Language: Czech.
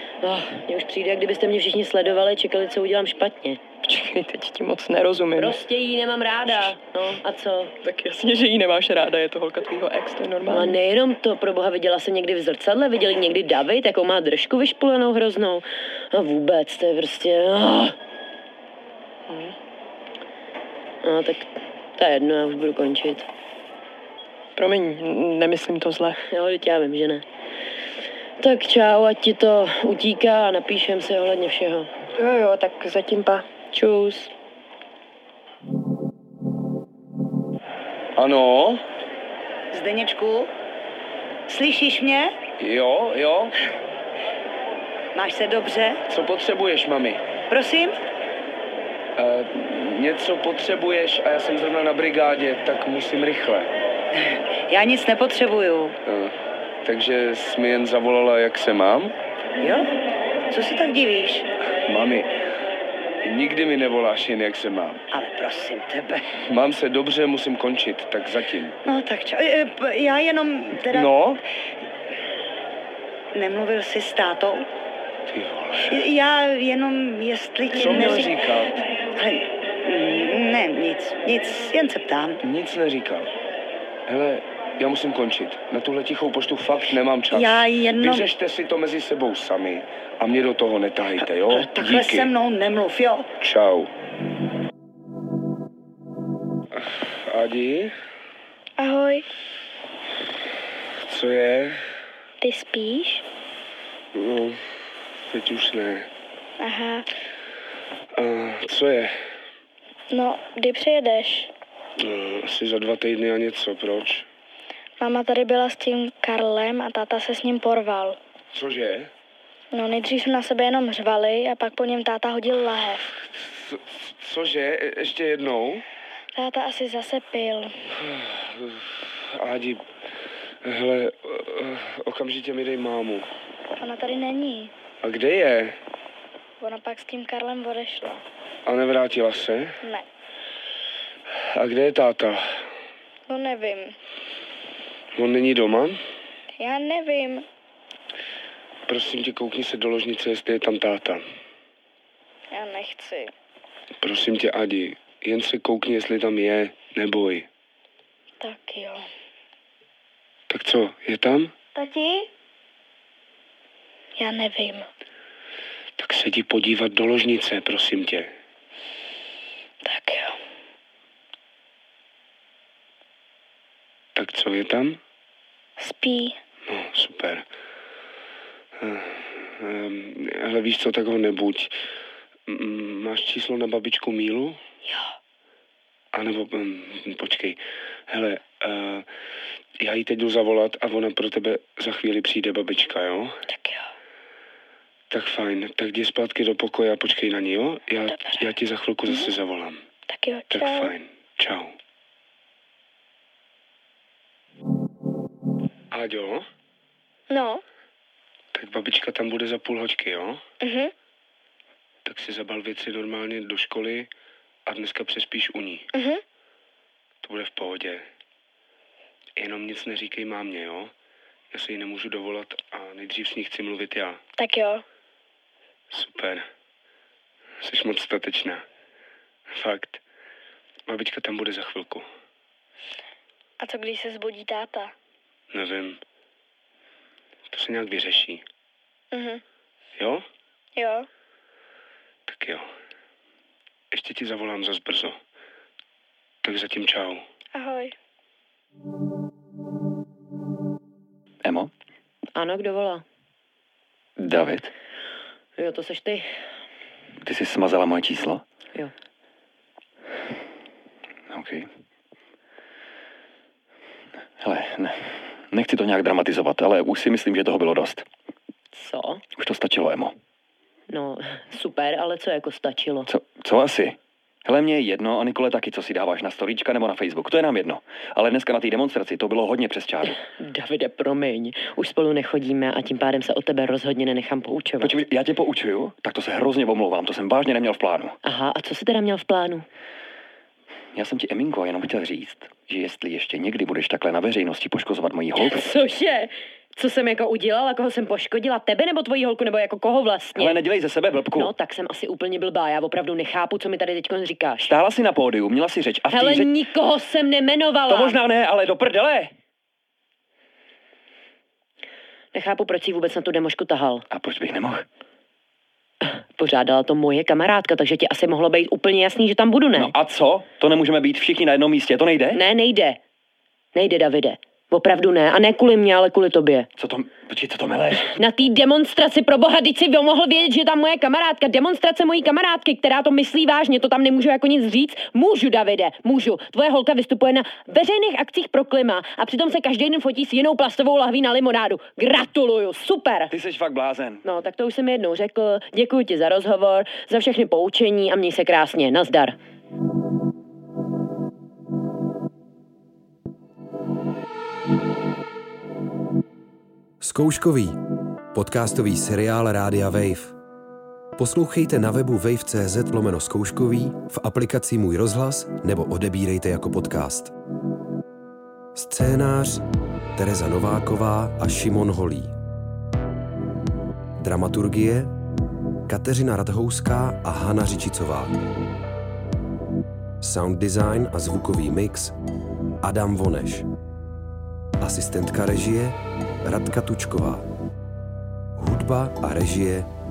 Oh, mně už přijde, jak kdybyste mě všichni sledovali, čekali, co udělám špatně. Počkej, teď ti moc nerozumím. Prostě jí nemám ráda. No, a co? No, Tak jasně, že jí nemáš ráda, je to holka tvýho ex, to je Ale normální. nejenom to, pro boha, viděla se někdy v zrcadle, viděli někdy David, jakou má držku vyšpulenou hroznou. A vůbec, to je prostě... Oh. No, tak to je jedno, já už budu končit. Promiň, n- nemyslím to zle. Jo, teď já vím, že ne. Tak čau, ať ti to utíká a napíšem se ohledně všeho. Jo, jo, tak zatím pa. Čus. Ano, Zdeněčku, slyšíš mě? jo, jo. Máš se dobře? Co potřebuješ, mami? Prosím? Eh, něco potřebuješ a já jsem zrovna na brigádě, tak musím rychle. Já nic nepotřebuju. Eh, takže jsi mi jen zavolala, jak se mám? Jo? Co se tak divíš? Mami, nikdy mi nevoláš jen, jak se mám. Ale prosím tebe. Mám se dobře, musím končit, tak zatím. No tak čau. E, e, p- Já jenom teda... No? Nemluvil jsi s tátou? Ty vole. J- Já jenom, jestli ti Co měl neři- říkat? Hele, mm, ne, nic, nic, jen se ptám. Nic neříkal. Hele, já musím končit. Na tuhle tichou poštu fakt nemám čas. Já jenom- Vyřešte si to mezi sebou sami a mě do toho netahejte, jo? Takhle Díky. se mnou nemluv, jo? Čau. Adi, Ahoj. co je? ty spíš? No, teď už ne. Aha. A co je? No, kdy přijedeš? No, asi za dva týdny a něco, proč? Máma tady byla s tím Karlem a táta se s ním porval. Cože? No, nejdřív na sebe jenom řvali a pak po něm táta hodil lahev. Co, cože? E- Ještě jednou? Táta asi zase pil. Ádi, hele, eh, okamžitě mi dej mámu. Ona tady není. A kde je? Ona pak s tím Karlem odešla. A nevrátila se? Ne, A kde je táta? no nevím. On není doma? Já nevím. Prosím tě, koukni se do ložnice, jestli je tam táta. Já nechci. Prosím tě, Adi, jen se koukni, jestli tam je, neboj. Tak jo. Tak co, je tam? Tati? Já nevím. Tak se jdi podívat do ložnice, prosím tě. Tak jo. Tak co, je tam? Spí. No, super. Ehm, Ale víš co, tak ho nebuď. Mm, Máš číslo na babičku Mílu? Jo. A nebo, mm, počkej, hele, uh, já jí teď jdu zavolat a ona pro tebe za chvíli přijde babička, jo? Tak jo. Tak fajn, tak jdi zpátky do pokoje a počkej na ní, jo? Já, já ti za chvilku zase zavolám. Tak jo, Tak Mhm. čau. fajn, čau. Aďo? No, Tak babička tam bude za půl hoďky, jo? mhm. Tak si zabal věci normálně do školy a dneska přespíš u ní. Mhm. To bude v pohodě. Jenom nic neříkej mámě, jo? Já se jí nemůžu dovolat a nejdřív s ní chci mluvit já. Tak jo. Super. Jsi moc statečná. Fakt. Babička tam bude za chvilku. A co když se zbudí táta? Nevím. To se nějak vyřeší. Mhm. Jo? Jo. Tak jo. Ještě ti zavolám zas brzo. Tak zatím čau. Ahoj. Emo? Ano, kdo volá? David? Jo, to seš ty. Ty jsi smazala moje číslo? Jo. OK. Hele, ne. Nechci to nějak dramatizovat, ale už si myslím, že toho bylo dost. Co? Už to stačilo, Emo. No, super, ale co jako stačilo? Co, co asi? Hele, mě je jedno a Nikole taky, co si dáváš na storíčka nebo na Facebook, to je nám jedno. Ale dneska na té demonstraci to bylo hodně přes čáru. Davide, promiň, už spolu nechodíme a tím pádem se o tebe rozhodně nenechám poučovat. Počkej, já tě poučuju? Tak to se hrozně omlouvám, to jsem vážně neměl v plánu. Aha, a co jsi teda měl v plánu? Já jsem ti, Eminko, jenom chtěl říct, že jestli ještě někdy budeš takhle na veřejnosti poškozovat moji holku, Cože? Co jsem jako udělala, koho jsem poškodila? Tebe nebo tvoji holku, nebo jako koho vlastně? ale nedělej ze sebe blbku. No, tak jsem asi úplně blbá, já opravdu nechápu, co mi tady teď říkáš. Stála si na pódiu, měla si řeč a v té Hele, řeči... nikoho jsem nemenovala. To možná ne, ale do prdele. Nechápu, proč jsi vůbec na tu demošku tahal. A proč bych nemohl? Pořádala to moje kamarádka, takže ti asi mohlo být úplně jasný, že tam budu, ne? No a co? To nemůžeme být všichni na jednom místě, to nejde? Ne, nejde. Nejde, Davide. Opravdu ne. A ne kvůli mě, ale kvůli tobě. Co to, počkej, co to meleš? Na té demonstraci pro boha, teď si mohl vědět, že tam moje kamarádka, demonstrace mojí kamarádky, která to myslí vážně, to tam nemůžu jako nic říct. Můžu, Davide, můžu. Tvoje holka vystupuje na veřejných akcích pro klima a přitom se každý den fotí s jinou plastovou lahví na limonádu. Gratuluju, super. Ty jsi fakt blázen. No, tak to už jsem jednou řekl. Děkuji ti za rozhovor, za všechny poučení a měj se krásně. Nazdar. Zkouškový. Podcastový seriál Rádia Wave. Poslouchejte na webu wave.cz lomeno zkouškový, v aplikaci Můj rozhlas nebo odebírejte jako podcast. Scénář Tereza Nováková a Šimon Holí. Dramaturgie Kateřina Radhouská a Hana Řičicová. Sound design a zvukový mix Adam Voneš. Asistentka režie Radka Tučková. Hudba a režie